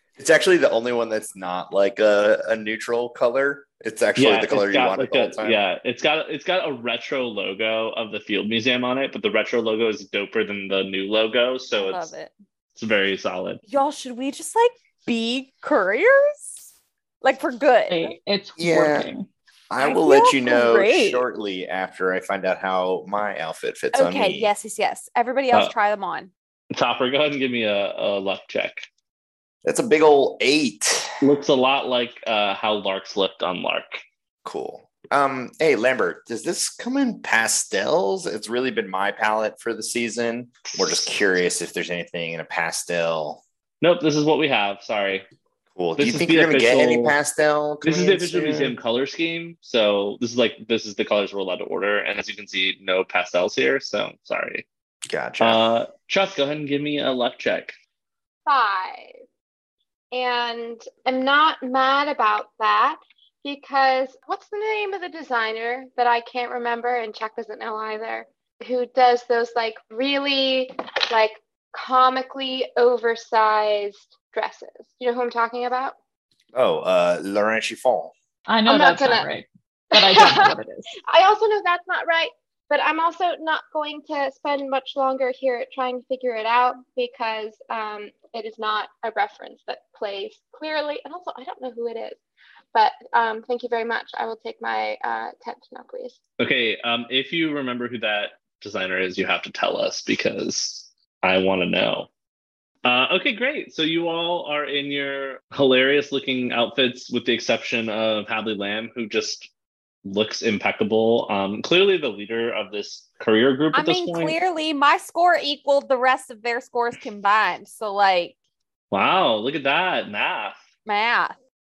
It's actually the only one that's not like a, a neutral color. It's actually the it's color you got want like at the a- whole time. Yeah, it's got it's got a retro logo of the Field Museum on it, but the retro logo is doper than the new logo, so Love it's it. it's very solid. Y'all, should we just like be couriers? Like for good. It's Yeah. working. I I will let feel you know great. shortly after I find out how my outfit fits on Okay, me. yes, yes, yes. Everybody else Uh, try them on. Topper, go ahead and give me a, a luck check. That's a big old eight. Looks a lot like uh, how Lark's looked on Lark. Cool. Um, hey Lambert, does this come in pastels? It's really been my palette for the season. We're just curious if there's anything in a pastel. Nope, this is what we have. Sorry. Cool. This Do you is think the you're gonna get any official- pastel? This is coming the in official soon? museum color scheme. So this is like this is the colors we're allowed to order, and as you can see, no pastels here. So sorry. Gotcha. Uh, Chuck, go ahead and give me a luck check. Five. And I'm not mad about that because what's the name of the designer that I can't remember and Chuck doesn't know either? Who does those like really like comically oversized dresses? You know who I'm talking about? oh, uh Laurent Chiffon. I know I'm not that's not, gonna- right, but I don't know what it is. I also know that's not right, but I'm also not going to spend much longer here at trying to figure it out because um, it is not a reference that plays clearly. And also, I don't know who it is, but um, thank you very much. I will take my uh, tent now, please. Okay, um, if you remember who that designer is, you have to tell us because I want to know. Uh, okay, great. So you all are in your hilarious looking outfits, with the exception of Hadley Lamb, who just looks impeccable. Um, clearly, the leader of this career group at I this mean, point. clearly my score equaled the rest of their scores combined. So like Wow, look at that math, math.